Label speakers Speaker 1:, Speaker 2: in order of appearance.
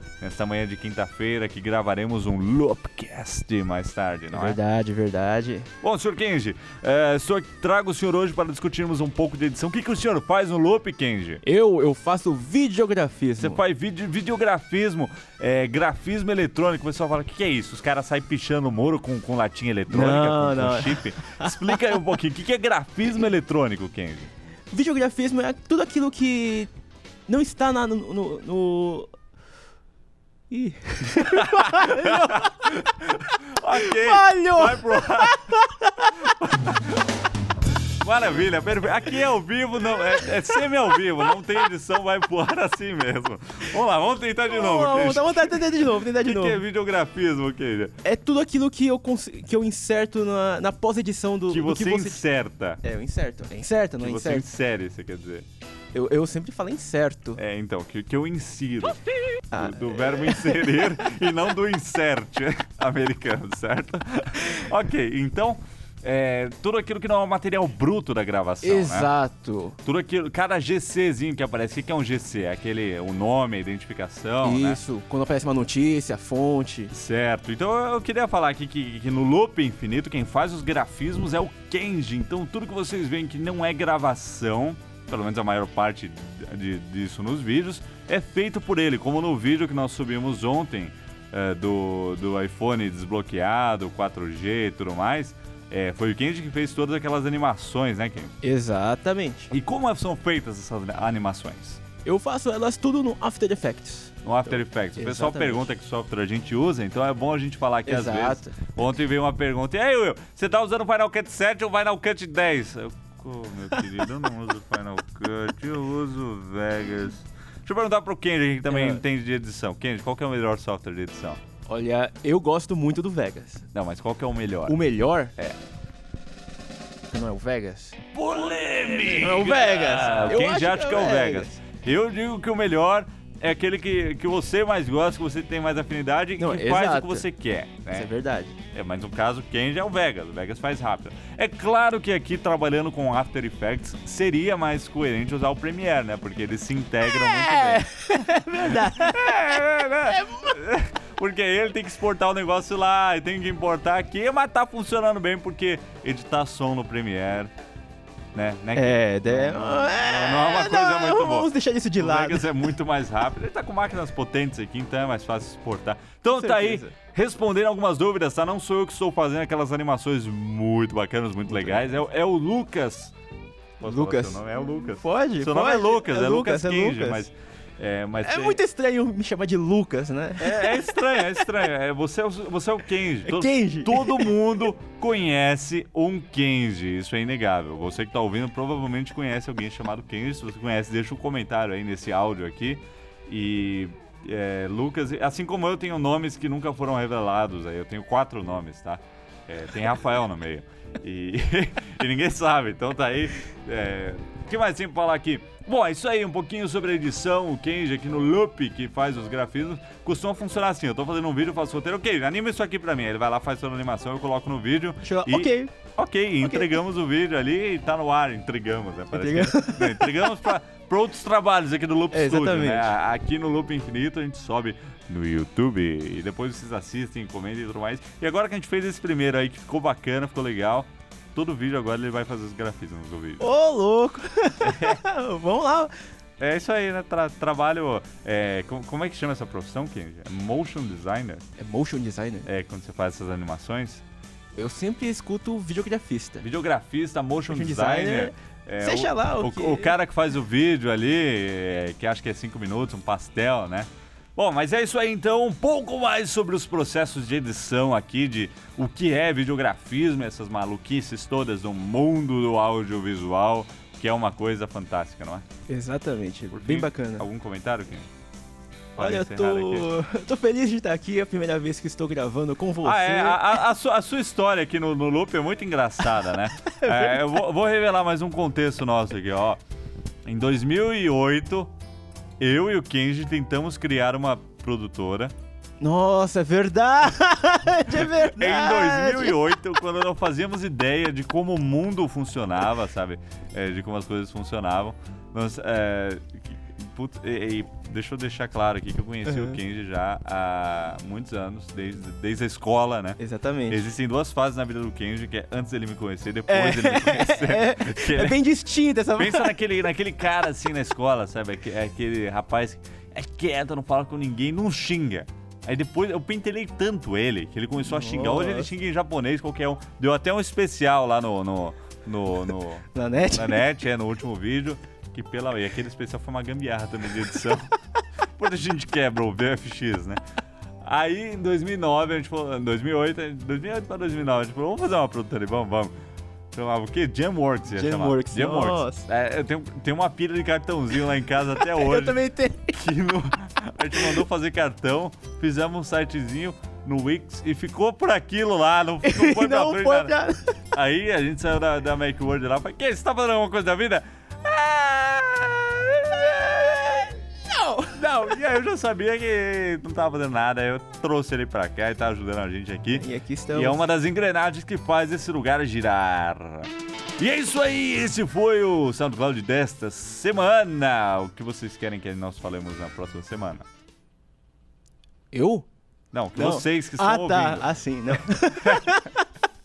Speaker 1: nesta manhã de quinta-feira que gravaremos um Loopcast mais tarde, não é?
Speaker 2: Verdade, verdade.
Speaker 1: Bom, senhor Kenji, é, senhor, trago o senhor hoje para discutirmos um pouco de edição. O que, que o senhor faz no Loop, Kenji?
Speaker 2: Eu, eu faço videografia.
Speaker 1: Você faz vide- videografismo, é, grafismo eletrônico. O pessoal fala, o que, que é isso? Os caras saem pichando o muro com, com latinha eletrônica,
Speaker 2: Não,
Speaker 1: com, com
Speaker 2: não.
Speaker 1: chip. Explica aí um pouquinho, o que, que é grafismo eletrônico, Kenji?
Speaker 2: Videografismo é tudo aquilo que não está na, no... no, no... Ih,
Speaker 1: Ok,
Speaker 2: Falhou!
Speaker 1: vai pro ar. Maravilha, perfeito. Aqui é ao vivo, não, é, é semi ao vivo, não tem edição, vai pro ar assim mesmo. Vamos lá, vamos tentar de novo,
Speaker 2: vamos,
Speaker 1: Kenji.
Speaker 2: vamos tentar de novo, tentar de
Speaker 1: O
Speaker 2: novo.
Speaker 1: que, que é videografismo, Kenji?
Speaker 2: É tudo aquilo que eu, cons- que eu inserto na, na pós-edição do,
Speaker 1: Que
Speaker 2: do que
Speaker 1: você
Speaker 2: você...
Speaker 1: inserta.
Speaker 2: É, eu inserto. É inserto, não
Speaker 1: Que
Speaker 2: é
Speaker 1: você
Speaker 2: inserto.
Speaker 1: insere, você quer dizer.
Speaker 2: Eu, eu sempre falo incerto.
Speaker 1: É, então, que, que eu insiro.
Speaker 2: Ah,
Speaker 1: Do, do verbo inserir e não do insert americano, certo? ok, então, é, tudo aquilo que não é o material bruto da gravação, né?
Speaker 2: Exato.
Speaker 1: Tudo aquilo, cada GCzinho que aparece, o que que é um GC? É Aquele, o nome, a identificação, né?
Speaker 2: Isso, quando aparece uma notícia, fonte.
Speaker 1: Certo, então eu queria falar aqui que, que no Loop Infinito quem faz os grafismos é o Kenji, então tudo que vocês veem que não é gravação, pelo menos a maior parte de- disso nos vídeos, é feito por ele, como no vídeo que nós subimos ontem eh, do, do iPhone desbloqueado, 4G e tudo mais. Eh, foi o Kenji que fez todas aquelas animações, né, Kenji?
Speaker 2: Exatamente.
Speaker 1: E como são feitas essas animações?
Speaker 2: Eu faço elas tudo no After Effects.
Speaker 1: No After Effects. O pessoal
Speaker 2: Exatamente.
Speaker 1: pergunta que software a gente usa, então é bom a gente falar aqui às
Speaker 2: Exato.
Speaker 1: vezes. Ontem veio uma pergunta: E aí, Will, você tá usando o Final Cut 7 ou o Final Cut 10? Eu, "Ô, meu querido, eu não uso Final Cut, eu uso Vegas. Deixa eu perguntar pro Kenji, que também
Speaker 2: É.
Speaker 1: entende de edição. Kenji, qual que é o melhor software de edição?
Speaker 2: Olha, eu gosto muito do Vegas.
Speaker 1: Não, mas qual que é o melhor?
Speaker 2: O melhor
Speaker 1: É.
Speaker 2: não é o Vegas?
Speaker 1: Polêmica!
Speaker 2: É o Vegas. Eu
Speaker 1: Quem
Speaker 2: acho
Speaker 1: já acha que é o Vegas. Eu digo que o melhor é aquele que, que você mais gosta, que você tem mais afinidade e que
Speaker 2: Não,
Speaker 1: faz o
Speaker 2: exato.
Speaker 1: que você quer.
Speaker 2: Isso é
Speaker 1: Né?
Speaker 2: verdade.
Speaker 1: É, mas no caso, quem já é o Vegas. O Vegas faz rápido. É claro que aqui, trabalhando com After Effects, seria mais coerente usar o Premiere, né? Porque eles se integram muito bem.
Speaker 2: verdade.
Speaker 1: É, é, é. Porque ele tem que exportar o negócio lá, e tem que importar aqui, mas tá funcionando bem porque editar som no Premiere, né? né?
Speaker 2: É, de...
Speaker 1: Não, não é uma coisa muito
Speaker 2: vamos
Speaker 1: boa.
Speaker 2: deixar isso de
Speaker 1: o
Speaker 2: lado.
Speaker 1: Vegas é muito mais rápido. Ele tá com máquinas potentes aqui, então é mais fácil exportar. Então
Speaker 2: Com
Speaker 1: tá aí,
Speaker 2: certeza.
Speaker 1: respondendo algumas dúvidas, tá? Não sou eu que estou fazendo aquelas animações muito bacanas, muito legais. É, o- é o Lucas. Posso falar
Speaker 2: Lucas.
Speaker 1: Seu nome é o Lucas.
Speaker 2: Pode,
Speaker 1: seu
Speaker 2: pode.
Speaker 1: nome é Lucas, é, Lucas,
Speaker 2: é
Speaker 1: Kinge,
Speaker 2: Lucas.
Speaker 1: mas. É, mas
Speaker 2: É
Speaker 1: tem-
Speaker 2: muito estranho me chamar de Lucas, né?
Speaker 1: é, é estranho, é estranho. É, você, é o, você é o Kenji.
Speaker 2: É
Speaker 1: Todo-
Speaker 2: Kenji.
Speaker 1: Todo mundo conhece um Kenji, isso é inegável. Você que tá ouvindo provavelmente conhece alguém chamado Kenji. Se você conhece, deixa um comentário aí nesse áudio aqui. E é, Lucas, assim como eu tenho nomes que nunca foram revelados, aí eu tenho quatro nomes, tá? É, tem Rafael no meio. E, e ninguém sabe, então tá aí. é, o que mais tem pra falar aqui? Bom, é isso aí, um pouquinho sobre a edição, o Kenji aqui no Loop, que faz os grafismos. Costuma funcionar assim, eu tô fazendo um vídeo, faço roteiro, ok, anima isso aqui pra mim. Aí Ele vai lá, faz toda a animação, eu coloco no vídeo.
Speaker 2: Deixa eu-
Speaker 1: e-
Speaker 2: Ok.
Speaker 1: Ok, e entregamos o vídeo ali e tá no ar, entregamos, né? Parece que- Não, entregamos pra, pra outros trabalhos aqui do Loop
Speaker 2: É,
Speaker 1: Studio,
Speaker 2: exatamente.
Speaker 1: né? A- Aqui no Loop Infinito a gente sobe no YouTube e depois vocês assistem, comentem e tudo mais. E agora que a gente fez esse primeiro aí, que ficou bacana, ficou legal, todo vídeo agora ele vai fazer os grafismos do vídeo.
Speaker 2: Ô, louco. vamos lá.
Speaker 1: É isso aí, né? Tra- trabalho, é, com- como é que chama essa profissão, Kenji? É Motion Designer?
Speaker 2: É motion designer?
Speaker 1: É, quando você faz essas animações?
Speaker 2: Eu sempre escuto videografista.
Speaker 1: Videografista, motion,
Speaker 2: Motion
Speaker 1: designer.
Speaker 2: designer,
Speaker 1: é,
Speaker 2: seja lá o que-
Speaker 1: o cara que faz o vídeo ali, é, que acho que é cinco minutos, um pastel, né? Bom, mas é isso aí então, um pouco mais sobre os processos de edição aqui, de o que é videografismo, essas maluquices todas do mundo do audiovisual. que é uma coisa fantástica, não é?
Speaker 2: Exatamente,
Speaker 1: Por
Speaker 2: bem
Speaker 1: fim,
Speaker 2: bacana.
Speaker 1: Algum comentário, Kim? Para
Speaker 2: Olha, eu
Speaker 1: encerrar aqui.
Speaker 2: tô... tô feliz de estar aqui, é a primeira vez que estou gravando com você.
Speaker 1: Ah, é, a, a- a sua, a sua história aqui no, no loop é muito engraçada, né? É, eu vou, vou revelar mais um contexto nosso aqui, ó. Em 2008, eu e o Kenji tentamos criar uma produtora.
Speaker 2: Nossa, é verdade! É
Speaker 1: Em
Speaker 2: verdade!
Speaker 1: 2008, quando não fazíamos ideia de como o mundo funcionava, sabe? É, de como as coisas funcionavam. Nós, é, que- putz, e, e deixa eu deixar claro aqui que eu conheci
Speaker 2: Uhum.
Speaker 1: o Kenji já há muitos anos, desde, desde a escola, né?
Speaker 2: Exatamente.
Speaker 1: Existem duas fases na vida do Kenji, que é antes dele me conhecer, depois ele me conhecer. Que
Speaker 2: É
Speaker 1: ele-
Speaker 2: bem distinta essa
Speaker 1: Pensa naquele, naquele cara assim na escola, sabe? Aque- Aquele rapaz que é quieto, não fala com ninguém, não xinga. Aí depois eu pentelei tanto ele que ele começou a xingar. Hoje ele
Speaker 2: Nossa.
Speaker 1: xinga em japonês, qualquer um. Deu até um especial lá no, no, no, no-
Speaker 2: na net.
Speaker 1: na net, é, no último vídeo. Que pela. E aquele especial foi uma gambiarra também de edição. Quando a gente quebra o VFX, né? Aí em 2009, a gente falou. em 2008, a gente- 2008 pra 2009, a gente falou: vamos fazer uma produtora ali, vamos, vamos. Chamava o quê? Jamworks. ia chamar.
Speaker 2: Jamworks,
Speaker 1: Jamworks.
Speaker 2: nossa.
Speaker 1: É, eu tenho, tenho uma pilha de cartãozinho lá em casa até hoje.
Speaker 2: Eu também tenho.
Speaker 1: que no- a gente mandou fazer cartão, fizemos um sitezinho no Wix e ficou por aquilo lá, não, não foi pra
Speaker 2: Não
Speaker 1: frente
Speaker 2: foi
Speaker 1: nada. Aí a gente saiu da, da Make World lá e falou: Que? Você tá fazendo alguma coisa da vida? Ah,
Speaker 2: Não!
Speaker 1: Não, e aí eu já sabia que não tava fazendo nada, aí eu trouxe ele pra cá e tá ajudando a gente aqui.
Speaker 2: E então? aqui estamos.
Speaker 1: E é uma das engrenagens que faz esse lugar girar. E é isso aí, esse foi o SoundCloud desta semana. O que vocês querem que nós falemos na próxima semana?
Speaker 2: Eu?
Speaker 1: Não, que
Speaker 2: Não.
Speaker 1: vocês que estão
Speaker 2: ah, tá.
Speaker 1: ouvindo.
Speaker 2: Ah, sim, não.